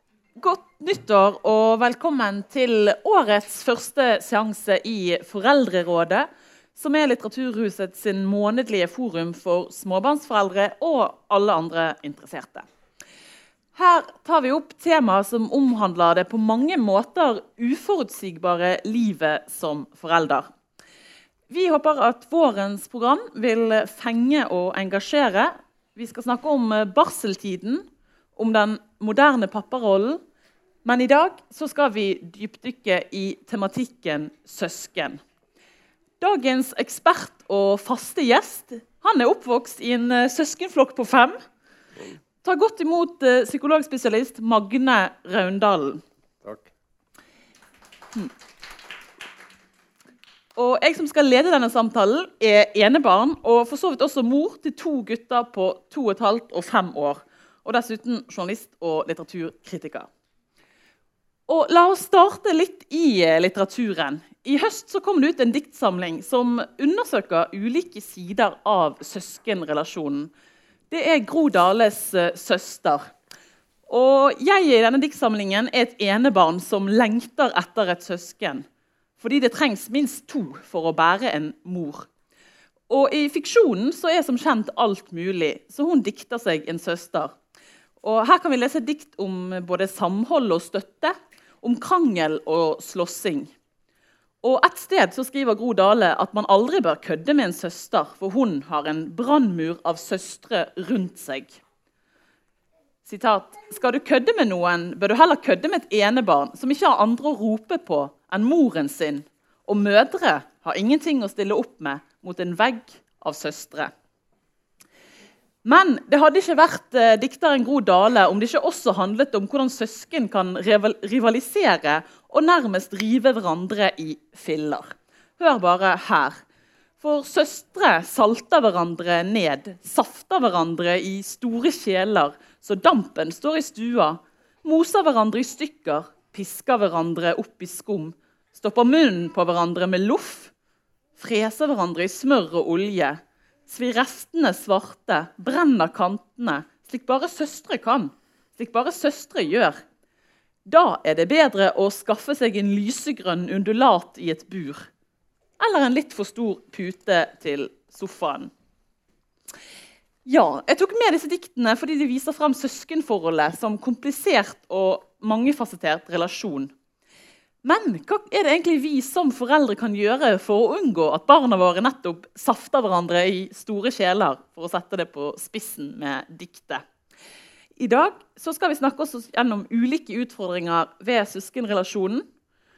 Godt nyttår og velkommen til årets første seanse i Foreldrerådet, som er Litteraturhuset sin månedlige forum for småbarnsforeldre og alle andre interesserte. Her tar vi opp temaer som omhandler det på mange måter uforutsigbare livet som forelder. Vi håper at vårens program vil fenge og engasjere. Vi skal snakke om barseltiden, om den moderne papparollen. Men i dag skal vi dypdykke i tematikken søsken. Dagens ekspert og faste gjest han er oppvokst i en søskenflokk på fem. Ta godt imot psykologspesialist Magne Raundalen. Takk. Og jeg som skal lede denne samtalen, er enebarn og for så vidt også mor til to gutter på to og et halvt og fem år. Og dessuten journalist og litteraturkritiker. Og La oss starte litt i litteraturen. I høst så kom det ut en diktsamling som undersøker ulike sider av søskenrelasjonen. Det er Gro Dales søster. Og jeg i denne diktsamlingen er et enebarn som lengter etter et søsken. Fordi det trengs minst to for å bære en mor. Og I fiksjonen så er som kjent alt mulig, så hun dikter seg en søster. Og Her kan vi lese dikt om både samhold og støtte, om krangel og slåssing. Og Et sted så skriver Gro Dale at man aldri bør kødde med en søster, for hun har en brannmur av søstre rundt seg. Sitat, Skal du kødde med noen, bør du heller kødde med et enebarn som ikke har andre å rope på enn moren sin. Og mødre har ingenting å stille opp med mot en vegg av søstre. Men det hadde ikke vært eh, dikteren Gro Dale om det ikke også handlet om hvordan søsken kan rivalisere og nærmest rive hverandre i filler. Hør bare her. For søstre salter hverandre ned, safter hverandre i store kjeler, så dampen står i stua, moser hverandre i stykker, pisker hverandre opp i skum, stopper munnen på hverandre med loff, freser hverandre i smør og olje, svir restene svarte, brenner kantene, slik bare søstre kan, slik bare søstre gjør. Da er det bedre å skaffe seg en lysegrønn undulat i et bur. Eller en litt for stor pute til sofaen. Ja, jeg tok med disse diktene fordi de viser frem søskenforholdet som komplisert og mangefasettert relasjon. Men hva er det egentlig vi som foreldre kan gjøre for å unngå at barna våre nettopp safter hverandre i store kjeler, for å sette det på spissen med diktet? I dag skal vi snakke oss gjennom ulike utfordringer ved søskenrelasjonen.